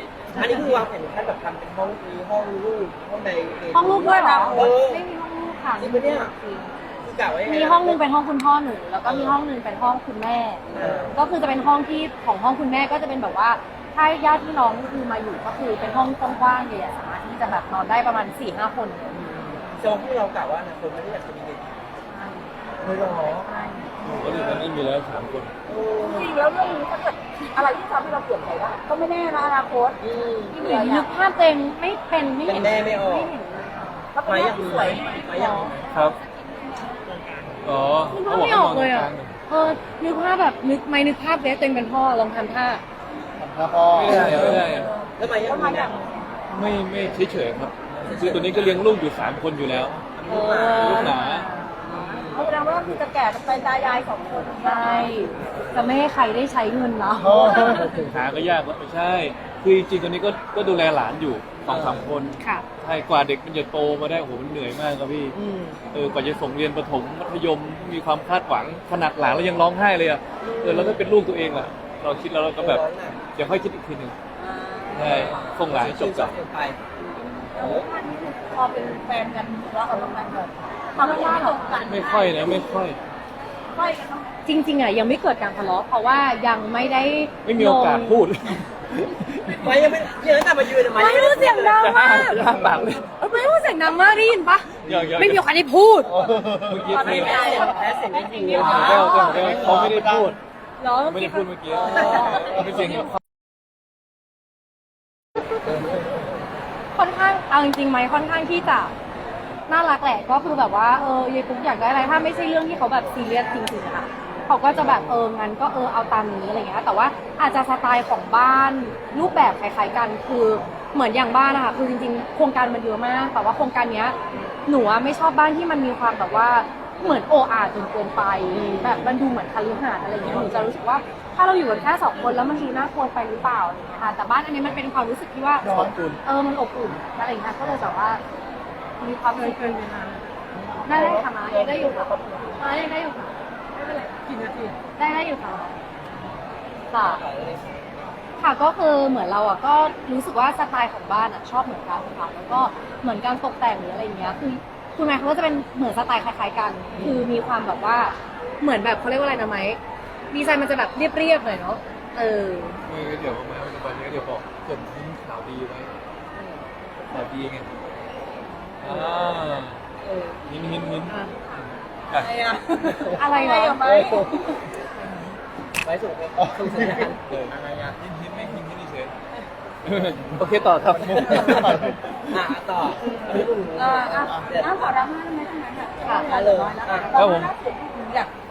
อันนี้คือวางแผนแค่แบบทำเป็นห้องนี้ห้องลูกห้องใดเห้องลูกด้วยเหรอเออไม่มีห้องลูกค่ะจริงปะเนี่ย คือกะไว้ยังไงมีห้องหนึงเป็นห้องคุณพ่อหนูแล้วก็มีห้องหนึงเป็นห้องคุณแม่ เออก็คือจะเป็นห้องที่ของห้องคุณแม่ก็จะเป็นแบบว่าถ้าญาติพี่น้องคือมาอยู่ก็คือเป็นห้องกว้างๆใหญ่ๆสามารถที่จะแบบนอนได้ประมาณ4ี่ห้าคนโซนที่เรากะว่าอนะคนไม่ได้อยากจะมีเด็กเลยเหรอ ก็อยู่ตอนนี้มีแล้วสามคน จริงๆแล้วเรื่องนี้ถ้าเกิด อะไรที่ทำให้เราเปลี่ยนใจได้ก็ไม่แน่นะอนาคตอืมที่หเหลืนูออนึยากกภาพตัวเองไม่เป็นไม่เห็นเป็นแม่ไม่ออก เห็นเลยค่ะเขาเป็นไม่แม่อยากที่มีสวยไม่อยากมีครับอ๋อนึกภาพไม่ออกเลยอะเออนึกภาพแบบนึกไม่นึกภาพเบสตัวเองเป็นพ่อลองทำท่าครับพ่อไม่ได้อะไม่ได้อะแล้วไม่อยากมีนะไม่ไม่เฉยๆครับ คือตัวนี้ก็เลี้ยงลูกอยู่สามคนอยู่แล้วเอลูอกหนาเขาแสดงว่าคือจะแก่กันไปตายายสองคนใช่ จะไม่ให้ใครได้ใช้เงินเราพ่อหาก็ยากแล้วไม่ใช่ คือจริงๆตัวนี้ก็ก็ดูแลหลานอยู่สองสามคนค่ะ ใช่กว่าเด็กมันจะโตมาได้โอ้โหมันเหนื่อยมากครับพี่อืม เออกว่าจะส่งเรียนประถมมัธยมมีความคาดหวังขนาดหลานเรายังร้องไห้เลยอะเออแล้วถ้าเป็นลูกตัวเองล่ะ เราคิดแล้วเราก็แบบเดี๋ยวค่อยคิดอีกทีหนึ่งใช่ส่งหลานให้จบก่อน ไปพอเป็นแฟนกันแล้วเราต้องการแบบความไม่ตรงกัน ไม่ค่อยนะไม่ค่อย ค่อยกันต้องจริง ๆอะยังไม่เกิดการทะเลาะเพราะว่ายังไม่ได้ไม่มีโอกาสพูดไม่ยังไม่ยังตั้งแต่มายืนอะไม่พูดเสียงดัง จะมาห้ากจะห้าปากเลยเออไม่พูดเสียงดังมากได้ยินปะยังยังไม่มีโอกาสได้พูด เมื่อกี้ไม่คือได้แพ้เสียงไม่ดีของแก้วของแก้วเขาไม่ได้พูดเหรอเขาไม่ได้พูดเมื่อกี้เป็นเสียงค่อนข้างเอาจริงๆไหมค่อนข้างที่จะ น่ารักแหละก็คือแบบว่าเออยายปุ๊กอยากได้อะไรถ้าไม่ใช่เรื่องที่เขาแบบซีเรียสจริงๆค่ะเขาก็จะแบบเอองั้นก็เออเอาตามนี้อะไรเงี้ยแต่ว่าอาจจะสไตล์ของบ้านรูปแบบคล้ายๆกันคือเหมือนอย่างบ้านนะคะคือจริงๆ โครงการมันเยอะมาก แต่ว่าโครงการเนี้ยหนูอะไม่ชอบบ้านที่มันมีความแบบว่าเหมือนโออาจนเกินไป แบบมันดูเหมือนคาลิหาสน์อะไรเงี้ยหนูจะรู้สึกว่าถ้าเราอยู่กันแค่สองคนแล้วมันดูน่ากลัวไปหรือเปล่าอะไรเงี้ยค่ะแต่บ้านอันนี้มันเป็นความรู้สึกที่ว่าขอบคุณเออมันอบอุ่นอะไรอย่างเงี้ยก็เลยแบบว่า มีความเคยเคยเวลาได้ได้ค่ะมายังได้อยู่ค่ะมายังได้อยู่ค่ะไม่เป็นไรกี่นาทีได้ได้อยู่ค่ะค่ะค่ะก็คือเหมือนเราอะก็รู้สึกว่าสไตล์ของบ้านอะชอบเหมือนกันค่ะแล้วก็เหมือนการตกแต่งหรืออะไรอย่างเงี้ยคือคุณแม่เขาก็จะเป็นเหมือนสไตล์คล้ายๆกัน คือมีความแบบว่าเหมือนแบบเขาเรียกว่าอะไรนะไหมดีไซน์มันจะแบบเรียบๆหน่อยเนาะเออเออเดี๋ยวมาปัจจุบันนี้เดี๋ยวบอกเกิดทิ้งข่าวดีไว้ข่าวดีไง อ่าหินหินหินอะอะอะไรอะอะไรอะไรเหรออะไหมไว้สุดส่งสัญญาณเอออะไรอะหินหินไม่หินหินเฉยโอเคต่อครับอะต่ออ่าอะน้ำขอดราม่าได้ไหมทั้งนั้นอะค่ะมาเลยอะครับผมอยาก